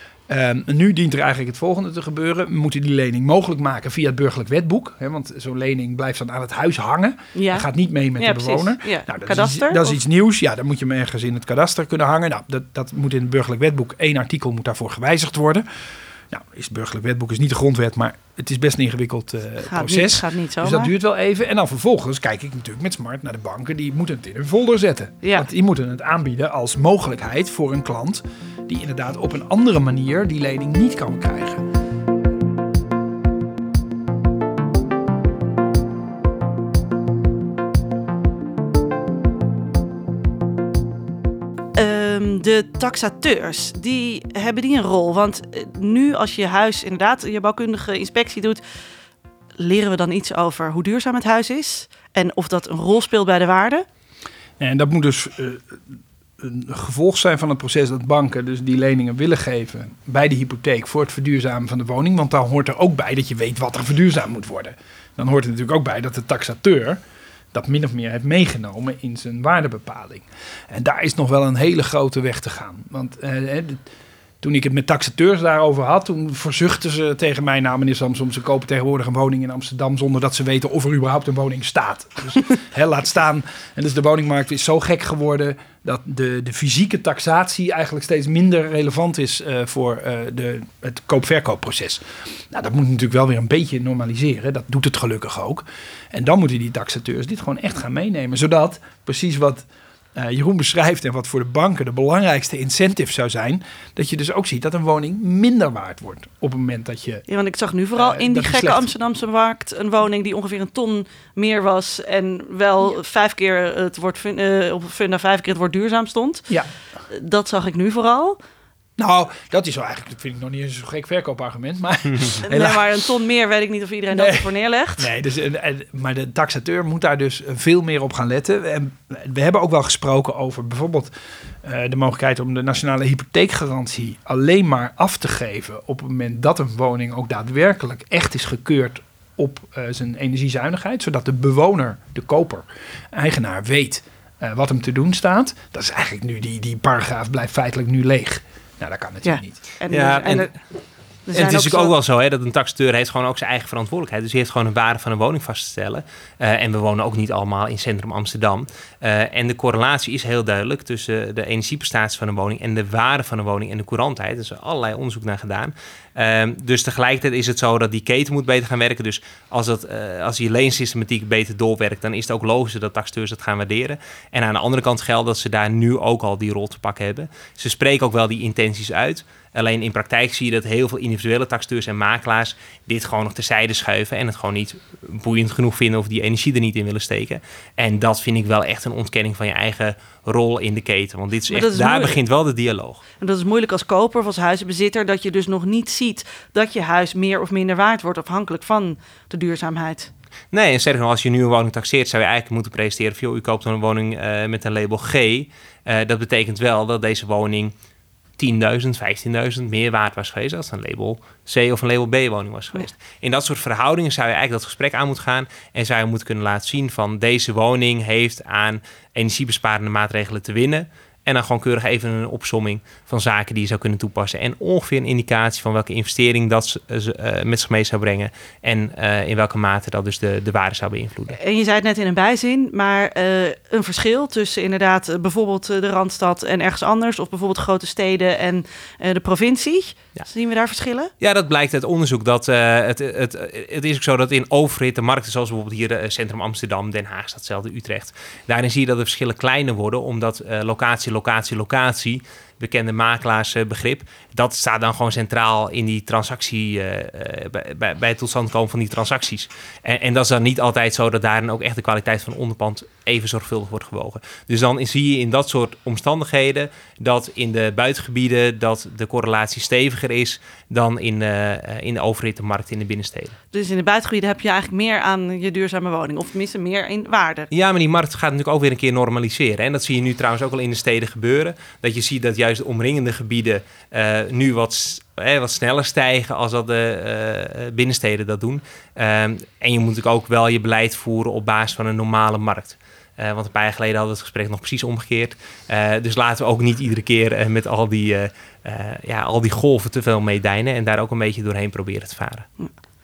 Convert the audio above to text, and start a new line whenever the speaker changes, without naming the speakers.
Ehm, nu dient er eigenlijk het volgende te gebeuren. We moeten die lening mogelijk maken via het burgerlijk wetboek. Hè, want zo'n lening blijft dan aan het huis hangen.
ja.
Gaat niet mee met
Ja,
de bewoner.
Ja.
Nou, dat
Kadaster,
Is iets, dat is iets nieuws. Ja, dan moet je hem ergens in het kadaster kunnen hangen. Nou, dat, dat moet in het burgerlijk wetboek. Eén artikel moet daarvoor gewijzigd worden. Nou, is het burgerlijk wetboek is niet de grondwet, maar het is best een ingewikkeld eh,
gaat,
proces.
niet, gaat niet zo.
Dus dat duurt wel even. En dan vervolgens kijk ik natuurlijk met smart naar de banken. Die moeten het in een folder zetten.
Ja.
Want die moeten het aanbieden als mogelijkheid voor een klant... die inderdaad op een andere manier die lening niet kan krijgen.
De taxateurs, die hebben die een rol? Want eh, nu als je huis inderdaad je bouwkundige inspectie doet, leren we dan iets over hoe duurzaam het huis is en of dat een rol speelt bij de waarde?
En dat moet dus eh, een gevolg zijn van het proces dat banken dus die leningen willen geven bij de hypotheek voor het verduurzamen van de woning. Want daar hoort er ook bij dat je weet wat er verduurzaamd moet worden. Dan hoort er natuurlijk ook bij dat de taxateur dat min of meer heeft meegenomen in zijn waardebepaling. En daar is nog wel een hele grote weg te gaan. Want eh, de- toen ik het met taxateurs daarover had, toen verzuchten ze tegen mij, nou meneer Samsom, ze kopen tegenwoordig een woning in Amsterdam zonder dat ze weten of er überhaupt een woning staat. Dus hè, laat staan. En dus de woningmarkt is zo gek geworden dat de, de fysieke taxatie eigenlijk steeds minder relevant is eh, voor eh, de, het koop-verkoopproces. Nou, dat moet natuurlijk wel weer een beetje normaliseren. Dat doet het gelukkig ook. En dan moeten die taxateurs dit gewoon echt gaan meenemen, zodat precies wat eh, Jeroen beschrijft en wat voor de banken de belangrijkste incentive zou zijn, dat je dus ook ziet dat een woning minder waard wordt op het moment dat je.
Ja, want ik zag nu vooral
Eh,
in die gekke
slecht.
Amsterdamse markt een woning die ongeveer een ton meer was en wel vijf keer het woord fun- eh, op Funda vijf keer het woord duurzaam stond.
Ja,
Dat zag ik nu vooral.
Nou, dat is wel eigenlijk, dat vind ik nog niet eens zo'n gek verkoopargument, maar.
Nee, maar een ton meer weet ik niet of iedereen
Nee.
dat ervoor neerlegt.
Nee, dus, maar de taxateur moet daar dus veel meer op gaan letten. En we hebben ook wel gesproken over bijvoorbeeld eh, de mogelijkheid om de nationale hypotheekgarantie alleen maar af te geven op het moment dat een woning ook daadwerkelijk echt is gekeurd op eh, zijn energiezuinigheid, zodat de bewoner, de koper, eigenaar weet eh, wat hem te doen staat. Dat is eigenlijk nu, die, die paragraaf blijft feitelijk nu leeg. Nou, dat kan natuurlijk
Ja.
niet.
En,
Ja,
en,
en- het is natuurlijk ook
zo-
wel zo hè, dat een taxateur heeft gewoon ook zijn eigen verantwoordelijkheid. Dus die heeft gewoon een waarde van een woning vast te stellen. Eh, en we wonen ook niet allemaal in centrum Amsterdam. Eh, en de correlatie is heel duidelijk tussen de energieprestatie van een woning en de waarde van een woning en de courantheid. Er is allerlei onderzoek naar gedaan. Ehm, dus tegelijkertijd is het zo dat die keten moet beter gaan werken. Dus als, dat, eh, als die leensystematiek beter doorwerkt, dan is het ook logischer dat taxateurs het gaan waarderen. En aan de andere kant geldt dat ze daar nu ook al die rol te pakken hebben. Ze spreken ook wel die intenties uit. Alleen in praktijk zie je dat heel veel individuele taxateurs en makelaars dit gewoon nog terzijde schuiven en het gewoon niet boeiend genoeg vinden of die energie er niet in willen steken. En dat vind ik wel echt een ontkenning van je eigen rol in de keten. Want dit is echt,
is
daar
moeilijk.
begint wel de dialoog.
En dat is moeilijk als koper of als huizenbezitter, dat je dus nog niet ziet dat je huis meer of minder waard wordt afhankelijk van de duurzaamheid.
Nee, en sterker nog, als je nu een woning taxeert, zou je eigenlijk moeten presenteren van, joh, u koopt een woning eh, met een label G. Eh, dat betekent wel dat deze woning 10.000, 15.000 meer waard was geweest als een label C of een label B woning was geweest. In dat soort verhoudingen zou je eigenlijk dat gesprek aan moeten gaan en zou je moeten kunnen laten zien van deze woning heeft aan energiebesparende maatregelen te winnen. En dan gewoon keurig even een opsomming van zaken die je zou kunnen toepassen. En ongeveer een indicatie van welke investering dat ze, eh, met zich mee zou brengen. En eh, in welke mate dat dus de, de waarde zou beïnvloeden.
En je zei het net in een bijzin, maar eh, een verschil tussen inderdaad bijvoorbeeld de Randstad en ergens anders, of bijvoorbeeld grote steden en de provincie.
Ja.
Zien we daar verschillen?
Ja, dat blijkt uit onderzoek. Dat, eh, het, het, het is ook zo dat in overhitte markten, zoals bijvoorbeeld hier Centrum Amsterdam, Den Haag, staat hetzelfde, Utrecht. Daarin zie je dat de verschillen kleiner worden, omdat locatie, locatie, locatie, bekende makelaarsbegrip, dat staat dan gewoon centraal in die transactie, eh, eh, bij, bij, het tot stand komen van die transacties. En, en dat is dan niet altijd zo dat daarin ook echt de kwaliteit van onderpand even zorgvuldig wordt gewogen. Dus dan zie je in dat soort omstandigheden dat in de buitengebieden dat de correlatie steviger is dan in, eh, eh, in de overhitte markt in de binnensteden.
Dus in de buitengebieden heb je eigenlijk meer aan je duurzame woning, of tenminste meer in waarde.
Ja, maar die markt gaat natuurlijk ook weer een keer normaliseren. En dat zie je nu trouwens ook al in de steden gebeuren. Dat je ziet dat juist de omringende gebieden eh, nu wat, eh, wat sneller stijgen als dat de eh, binnensteden dat doen. Ehm, en je moet natuurlijk ook wel je beleid voeren op basis van een normale markt. Want een paar jaar geleden hadden we het gesprek nog precies omgekeerd. Dus laten we ook niet iedere keer met al die, ja, al die golven te veel meedijnen. En daar ook een beetje doorheen proberen te varen.